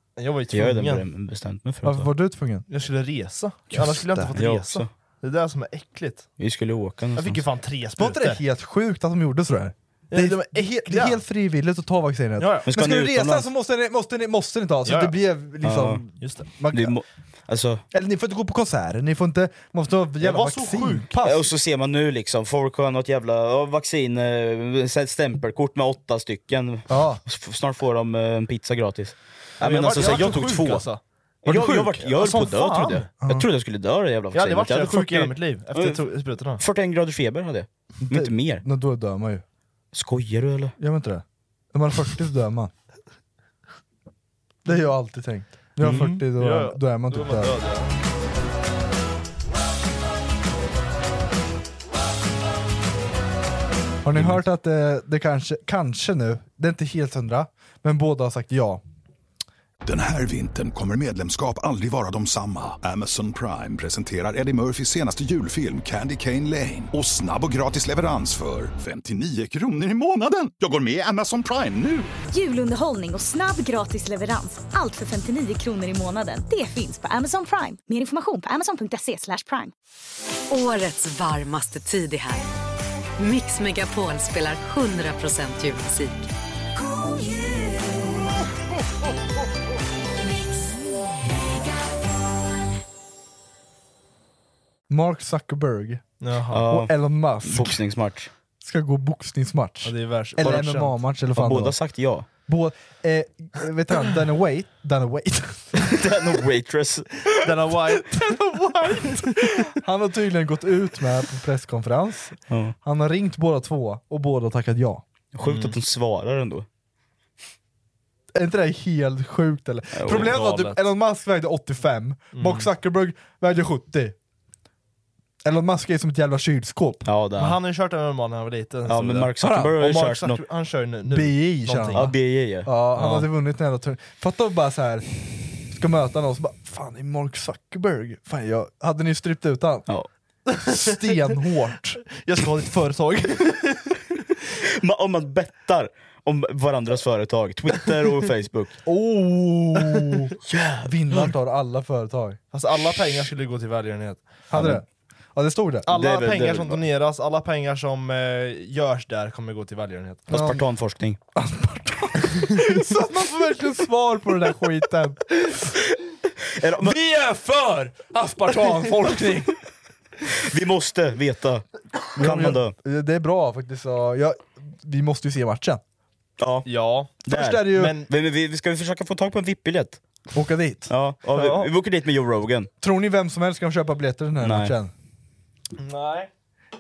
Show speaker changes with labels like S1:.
S1: jag var ju
S2: Jag är
S1: tvungen.
S2: den bestämt mig för att
S3: Varför
S2: ta.
S3: var du tvungen?
S1: Jag skulle resa.
S3: Just
S1: Annars skulle jag
S3: det.
S1: inte fått
S2: Jag
S1: resa.
S2: också.
S1: Det är det som är äckligt.
S2: Vi skulle åka
S1: Jag fick
S2: någonstans.
S1: ju fan tre
S3: Var inte
S1: sprutor.
S3: det helt sjukt att de gjorde sådär?
S1: Ja,
S3: Det är,
S1: de är
S3: det är helt, det
S1: äckliga.
S3: är helt frivilligt att ta vaccinet.
S1: Ja, ja.
S3: Men
S2: Men
S3: ska,
S2: ska ni
S3: du resa
S2: utomlands?
S3: så måste ni, måste ni, måste ni ta, så
S1: Ja,
S3: att det
S1: ja.
S3: blev liksom...
S1: Just det.
S2: Det är
S3: Man,
S2: mo- Alltså,
S3: eller ni får inte gå på konserter, ni får inte... Måste ha
S1: Jag
S3: jävla
S1: var så sjuk.
S3: vaccinpass.
S2: och så ser man nu liksom, folk har något jävla ja, vaccin, eh, stämpelkort med åtta stycken.
S3: Ja.
S2: S- Snart får de eh, en pizza gratis. Ja,
S1: Jag
S2: men
S1: var-
S2: alltså, så här,
S1: var
S2: jag
S1: så
S2: tog
S1: sjuk,
S2: två.
S1: alltså.
S2: Jag,
S1: du
S2: jag,
S1: sjuk?
S2: jag, vart- jag höll på
S1: Som
S2: att dö
S1: fan.
S2: trodde jag. Jag trodde jag skulle dö av det jävla
S1: Jag hade
S2: vaccinet.
S1: varit så
S2: hade
S1: sjuk i hela
S2: 40
S1: mitt liv
S2: Ja,
S1: efter to- sprutorna.
S2: 41 graders feber hade jag. Men inte mer.
S3: Men Då dör man ju.
S2: Skojar du eller?
S3: Gör man inte det? När man är 40 så dör man. Det har jag alltid tänkt. När jag är 40 då,
S1: Ja, ja.
S3: då är man
S1: Då
S3: typ
S1: var man
S3: död.
S1: död, ja.
S3: Har ni hört att det, det kanske, kanske nu, det är inte helt hundra, men båda har sagt ja.
S4: Den här vintern kommer medlemskap aldrig vara de samma. Amazon Prime presenterar Eddie Murphys senaste julfilm Candy Cane Lane. Och snabb och gratis leverans för 59 kronor i månaden. Jag går med i Amazon Prime nu!
S5: Julunderhållning och snabb gratis leverans. Allt för 59 kronor i månaden. Det finns på Amazon Prime. Mer information på amazon.se slash prime.
S6: Årets varmaste tid är här. Mix Megapol spelar 100% julmusik.
S3: Mark Zuckerberg
S2: Jaha.
S3: och Elon Musk
S2: Boxningsmatch.
S3: ska gå boxningsmatch.
S1: Ja, det är värst.
S3: eller
S1: Bara
S3: MMA-match
S2: Har
S3: eller fan det
S2: båda
S3: var.
S2: sagt ja?
S3: Bå, eh, Vet du vad, Dana White, Dana White,
S2: Den och waitress.
S1: Denna White.
S3: han har tydligen gått ut med på presskonferens,
S2: Ja.
S3: han har ringt båda två och båda har tackat ja.
S2: Sjukt
S1: Mm.
S2: att de svarar ändå.
S3: Är inte det här helt sjukt eller?
S2: Jo,
S3: Problemet var att
S2: galet.
S3: typ Elon Musk vägde 85,
S1: Mm.
S3: Mark Zuckerberg vägde 70. Elon Musk är som ett jävla kylskåp.
S2: Ja, det
S1: Men han har ju kört MMA när han var liten.
S3: Ja,
S1: så
S3: men
S1: det-
S3: Mark Zuckerberg har ju
S1: Och Mark
S3: kört
S1: Zucker-
S3: något-
S1: Han kör nu. nu
S3: BI kör han
S1: någonting.
S3: va?
S2: ja.
S3: Ja, han
S1: Ja.
S3: hade vunnit den jävla turneringen. Fatta att bara så här ska möta någon så bara fan det är Mark Zuckerberg. Fan jag, hade ni strypt ut han?
S2: Ja.
S3: Stenhårt.
S1: Jag ska ha ditt företag.
S2: Ma- om man bettar om varandras företag, Twitter och Facebook.
S3: Oh, vinnaren tar alla företag.
S1: Alltså alla pengar skulle gå till välgörenhet.
S3: Hade det? Ja det stod det.
S1: Alla
S2: Det är väl- det
S1: pengar
S2: är
S1: som
S2: väl bra.
S1: doneras, alla pengar som eh, görs där kommer gå till välgörenhet.
S2: Aspartanforskning.
S3: Så Alltså, att man får verkligen svar på den där skiten.
S2: Eller, men,
S1: Vi är för aspartanforskning!
S2: vi måste veta. Kan man dö?
S3: eh, Det är bra faktiskt. Ja, jag, vi måste ju se matchen.
S2: Ja.
S1: ja.
S3: Först är det ju-
S2: Men, men, vi, vi ska vi försöka få tag på en VIP-biljett?
S3: Åka dit.
S2: Ja, ja, vi,
S1: Ja.
S2: vi åker dit med Joe Rogan.
S3: Tror ni vem som helst kan köpa biljetter till den här
S2: Nej.
S3: matchen?
S1: Nej.